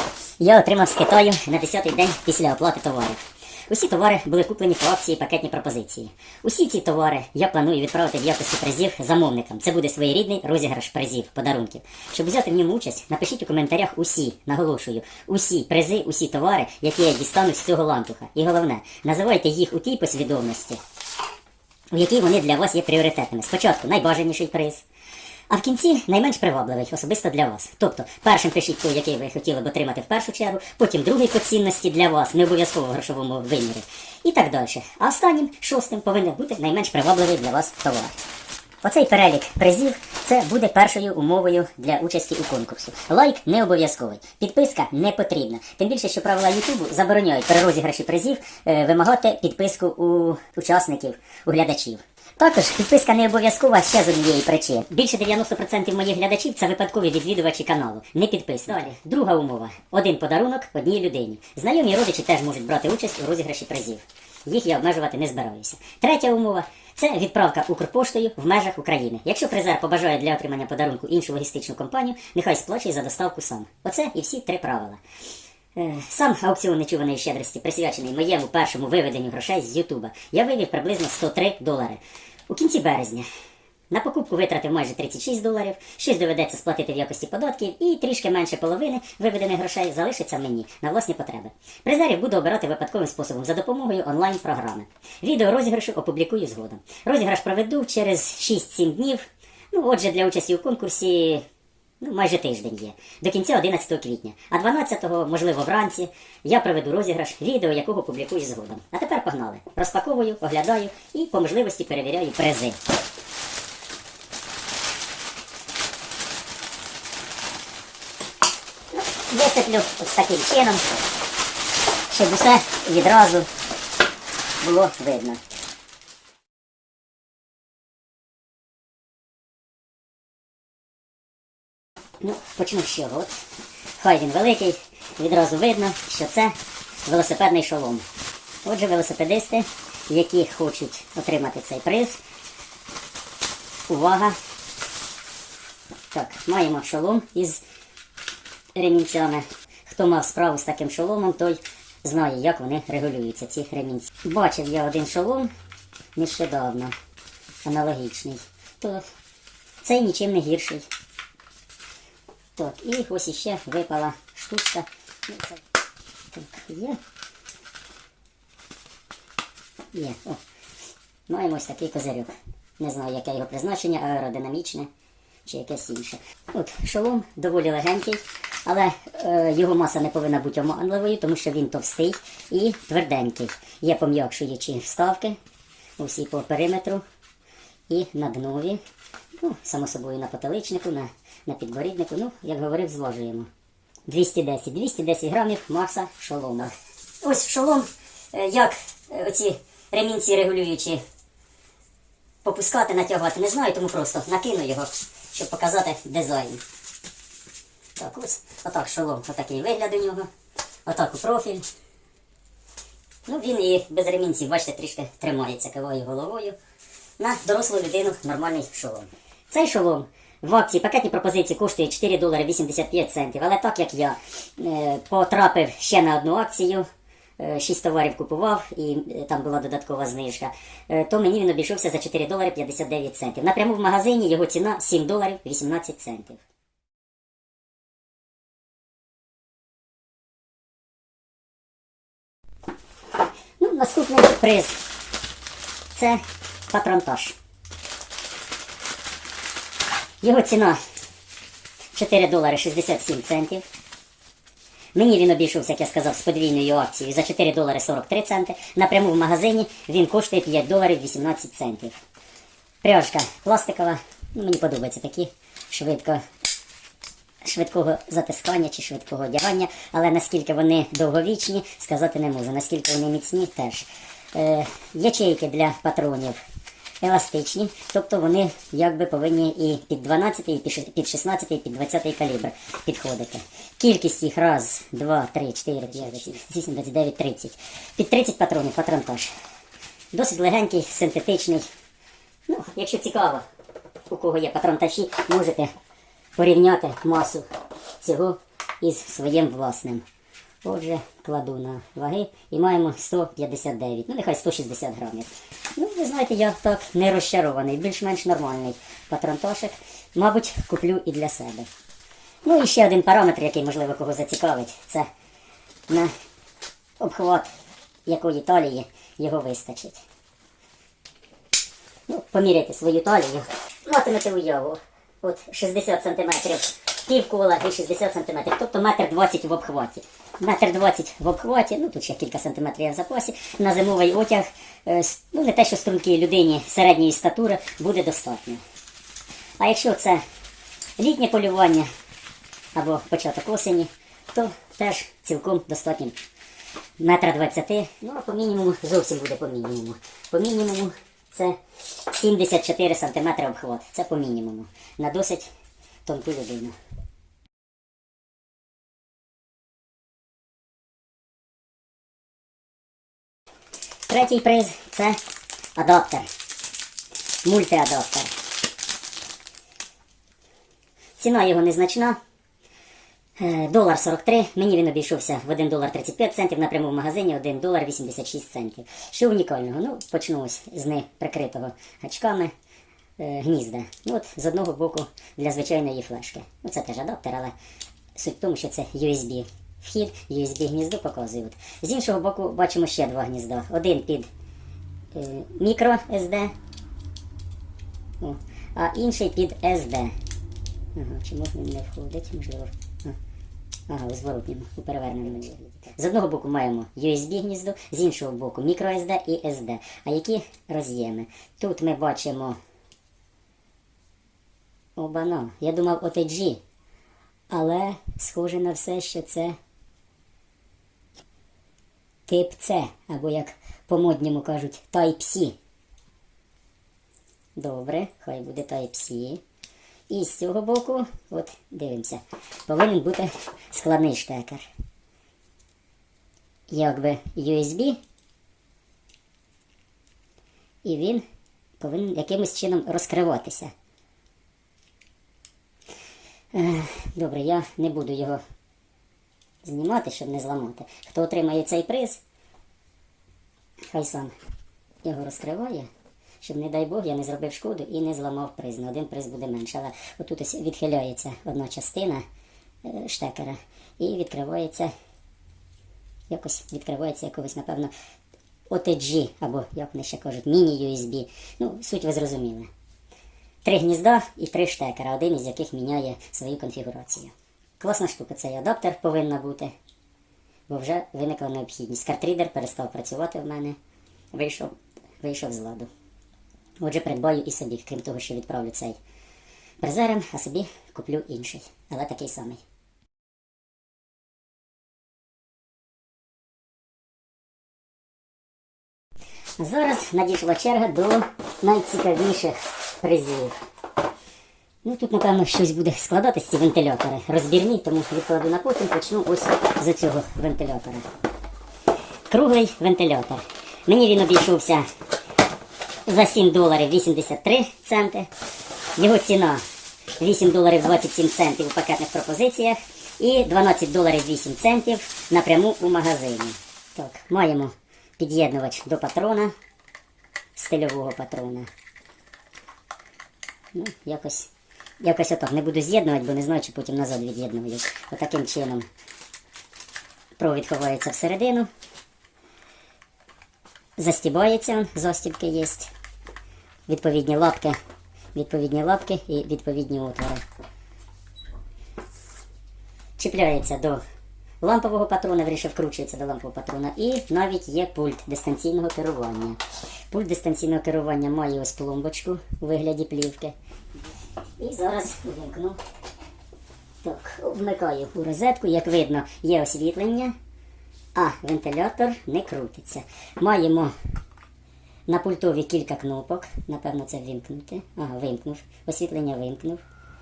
я отримав з Китаю на 10-й день після оплати товарів. Усі товари були куплені по акції пакетні пропозиції. Усі ці товари я планую відправити в якості призів замовникам. Це буде своєрідний розіграш призів, подарунків. Щоб взяти в ньому участь, напишіть у коментарях усі, наголошую, усі призи, усі товари, які я дістану з цього лантуха. І головне, називайте їх у тій послідовності, у якій вони для вас є пріоритетними. Спочатку найбажаніший приз. А в кінці найменш привабливий, особисто для вас. Тобто, першим пишіть той, який ви хотіли б отримати в першу чергу, потім другий по цінності для вас, не обов'язково в грошовому вимірі, і так далі. А останнім, шостим, повинен бути найменш привабливий для вас товар. Оцей перелік призів це буде першою умовою для участі у конкурсу. Лайк не обов'язковий, підписка не потрібна. Тим більше, що правила Ютубу забороняють при розіграші призів е, вимагати підписку у учасників, у глядачів. Також підписка не обов'язкова ще з однієї причини. Більше 90% моїх глядачів це випадкові відвідувачі каналу, не підписані. Далі, друга умова: один подарунок одній людині. Знайомі родичі теж можуть брати участь у розіграші призів. Їх я обмежувати не збираюся. Третя умова це відправка Укрпоштою в межах України. Якщо призер побажає для отримання подарунку іншу логістичну компанію, нехай сплачує за доставку сам. Оце і всі три правила. Е, Сам аукціон нечуваної щедрості присвячений моєму першому виведенню грошей з Ютуба. Я вивів приблизно 103 долари. У кінці березня на покупку витратив майже 36 доларів, щось доведеться сплатити в якості податків, і трішки менше половини виведених грошей залишиться мені на власні потреби. Призерів буду обирати випадковим способом за допомогою онлайн-програми. Відео розіграшу опублікую згодом. Розіграш проведу через 6-7 днів. Ну, отже, для участі у конкурсі Ну, майже тиждень є. До кінця 11 квітня. А 12-го, можливо, вранці, я проведу розіграш, відео якого публікую згодом. А тепер погнали. Розпаковую, оглядаю і по можливості перевіряю призи. Ну, Висиплю ось таким чином, щоб усе відразу було видно. Ну, почну з чого. От. Хай він великий, відразу видно, що це велосипедний шолом. Отже, велосипедисти, які хочуть отримати цей приз. Увага! Так, маємо шолом із ремінцями. Хто мав справу з таким шоломом, той знає, як вони регулюються, ці ремінці. Бачив я один шолом нещодавно, аналогічний. То цей нічим не гірший. Так, і ось іще випала штучка. Так, є. Є. О. Маємо ось такий козирьок. Не знаю, яке його призначення, аеродинамічне чи якесь інше. От, шолом доволі легенький, але е, його маса не повинна бути оманливою, тому що він товстий і тверденький. Є пом'якшуючі вставки, усі по периметру і на днові. Ну, само собою на потоличнику, на, на підборіднику. Ну, як говорив, зважуємо. 210. 210 грамів маса шолома. Ось шолом, е, як е, оці ремінці регулюючі попускати, натягувати не знаю, тому просто накину його, щоб показати дизайн. Так, ось, отак шолом, отакий вигляд у нього. Отак у профіль. Ну, він і без ремінців, бачите, трішки тримається кивою головою. На дорослу людину нормальний шолом. Цей шолом в акції пакетні пропозиції коштує 4 долари 85 центів. Але так як я е, потрапив ще на одну акцію, 6 товарів купував і е, там була додаткова знижка, е, то мені він обійшовся за 4 долари 59 центів. Напряму в магазині його ціна 7 доларів 18 центів. Ну, наступний приз. Це патронтаж. Його ціна 4 долари 67 центів. Мені він обійшовся, як я сказав, з подвійною акцією за 4 долари 43 центи. Напряму в магазині він коштує 5 доларів 18 центів. Пряжка пластикова. Ну, Мені подобаються такі швидко, швидкого затискання чи швидкого одягання, але наскільки вони довговічні, сказати не можу. Наскільки вони міцні теж. Е, ячейки для патронів еластичні, тобто вони якби повинні і під 12, і під 16, і під 20 калібр підходити. Кількість їх раз, два, три, чотири, п'ять, вісім, 29, 30. Під 30 патронів патронтаж. Досить легенький, синтетичний. Ну, якщо цікаво, у кого є патронташі, можете порівняти масу цього із своїм власним. Отже, кладу на ваги і маємо 159, ну нехай 160 грамів. Ну, ви знаєте, я так не розчарований, більш-менш нормальний патронташик. Мабуть, куплю і для себе. Ну і ще один параметр, який, можливо, кого зацікавить, це на обхват якої талії його вистачить. Ну, поміряйте свою талію. Матимете уяву. От 60 см кола і 60 см, тобто метр 20 в обхваті. Метр 20 в обхваті, ну тут ще кілька сантиметрів в запасі. На зимовий одяг, е, ну не те, що стрункій людині середньої статури буде достатньо. А якщо це літнє полювання або початок осені, то теж цілком достатньо метра двадцяти, ну а по мінімуму зовсім буде по мінімуму. По мінімуму це 74 см обхват. Це по мінімуму. На досить тонку людину. Третій приз це адаптер. Мультиадаптер. Ціна його незначна. Е, Долар 43, мені він обійшовся в 1 долар 35 центів, напряму в магазині 1 долар 86 центів. Що унікального? Ну, почну ось з неприкритого гачками е, гнізда. Ну от з одного боку для звичайної флешки. Ну це теж адаптер, але суть в тому, що це USB вхід, USB гніздо показують. З іншого боку бачимо ще два гнізда. Один під е, мікро SD, а інший під SD. Ага, чому він не входить? Можливо. Ага, у зворотньому, у переверненому. З одного боку маємо USB гніздо, з іншого боку microSD і SD. А які роз'єми? Тут ми бачимо. Обана. Я думав OTG. Але схоже на все, що це тип C, або як по-модньому кажуть, Type-C. Добре, хай буде Type-C. І з цього боку, от дивимося, повинен бути складний штекер. Якби USB. І він повинен якимось чином розкриватися. Добре, я не буду його знімати, щоб не зламати. Хто отримає цей приз, хай сам його розкриває, щоб, не дай Бог, я не зробив шкоду і не зламав приз. На один приз буде менше. Але отут ось відхиляється одна частина е, штекера і відкривається, якось відкривається якогось, напевно, OTG, або, як вони ще кажуть, міні-USB. Ну, суть ви зрозуміли. Три гнізда і три штекера, один із яких міняє свою конфігурацію. Класна штука, цей адаптер повинна бути, бо вже виникла необхідність. Картрідер перестав працювати в мене, вийшов, вийшов з ладу. Отже, придбаю і собі, крім того, що відправлю цей призером, а собі куплю інший, але такий самий. Зараз надійшла черга до найцікавіших призів. Ну тут, напевно, щось буде складатись ці вентилятори. Розбірні, тому відкладу на потім, почну ось з цього вентилятора. Круглий вентилятор. Мені він обійшовся за 7 доларів 83 центи. Його ціна 8 доларів 27 центів у пакетних пропозиціях і 12 доларів 8 центів напряму у магазині. Так, маємо під'єднувач до патрона, стильового патрона. Ну, якось, якось отак. Не буду з'єднувати, бо не знаю, чи потім назад від'єдную. Отаким чином провід ховається всередину. Застібається, застібки є. Відповідні лапки, відповідні лапки і відповідні отвори. Чіпляється до лампового патрона, вирішив вкручується до лампового патрона. І навіть є пульт дистанційного керування. Пульт дистанційного керування має ось пломбочку у вигляді плівки. І зараз вимкну. Так, вмикаю у розетку. Як видно, є освітлення, а вентилятор не крутиться. Маємо на пультові кілька кнопок. Напевно, це вимкнути. Ага, вимкнув. Освітлення вимкнув.